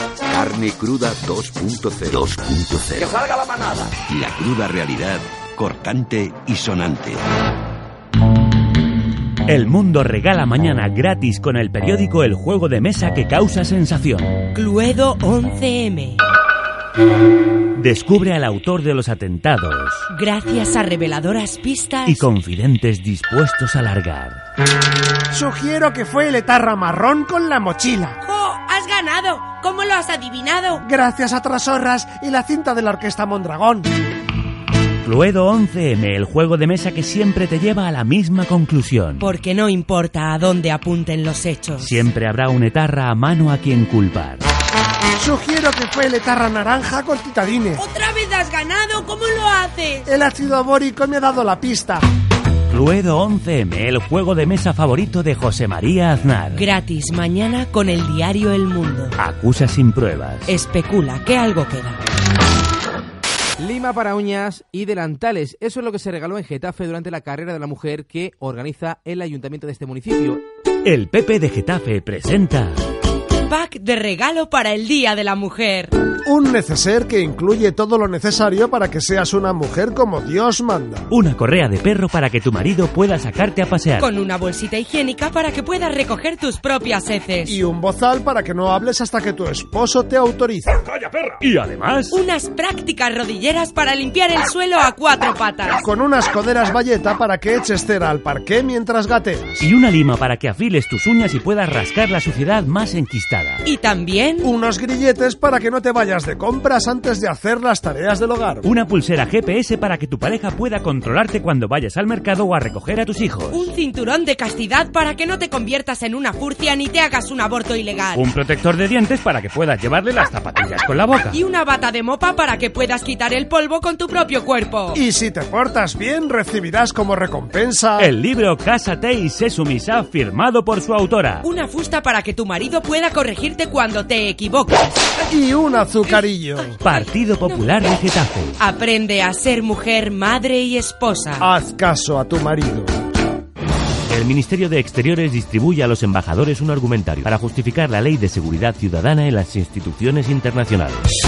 Carne Cruda 2.0. 2.0. ¡Que salga la manada! La cruda realidad, cortante y sonante. El mundo regala mañana gratis con el periódico El juego de mesa que causa sensación. Cluedo 11M. Descubre al autor de los atentados Gracias a reveladoras pistas. y confidentes dispuestos a largar. Sugiero que fue el etarra marrón con la mochila. ¡Jo! ¡Has ganado! ¿Cómo lo has adivinado? Gracias a Trasorras y la cinta de la orquesta Mondragón. Cluedo 11M, el juego de mesa que siempre te lleva a la misma conclusión. Porque no importa a dónde apunten los hechos. Siempre habrá un etarra a mano a quien culpar. Sugiero que fue el etarra naranja con titadines. ¡Otra vez has ganado! ¿Cómo lo haces? El ácido bórico me ha dado la pista. Cluedo 11M, el juego de mesa favorito de José María Aznar. Gratis mañana con el diario El Mundo. Acusa sin pruebas. Especula que algo queda. Lima para uñas y delantales. Eso es lo que se regaló en Getafe durante la carrera de la mujer que organiza el ayuntamiento de este municipio. El Pepe de Getafe presenta Pack de regalo para el Día de la Mujer. Un neceser que incluye todo lo necesario para que seas una mujer como Dios manda. una correa de perro para que tu marido pueda sacarte a pasear. Con una bolsita higiénica para que puedas recoger tus propias heces. Y un bozal para que no hables hasta que tu esposo te autorice. Y además, Unas prácticas rodilleras para limpiar el suelo a cuatro patas. Con unas coderas valleta para que eches cera al parqué mientras gateas. y una lima para que afiles tus uñas y puedas rascar la suciedad más enquistada. Y también Unos grilletes para que no te vayas de compras antes de hacer las tareas del hogar. Una pulsera GPS para que tu pareja pueda controlarte cuando vayas al mercado o a recoger a tus hijos. un cinturón de castidad para que no te conviertas en una furcia ni te hagas un aborto ilegal. Un protector de dientes para que puedas llevarle las zapatillas con la boca. Y una bata de mopa para que puedas quitar el polvo con tu propio cuerpo. Y si te portas bien, recibirás como recompensa... El libro Cásate y sé sumisa firmado por su autora. Una fusta para que tu marido pueda corregirte cuando te equivoques. Y un azucarillo. Partido Popular de Getafe. Aprende a ser mujer, madre y esposa. Haz caso a tu marido. El Ministerio de Exteriores distribuye a los embajadores un argumentario para justificar la ley de seguridad ciudadana en las instituciones internacionales.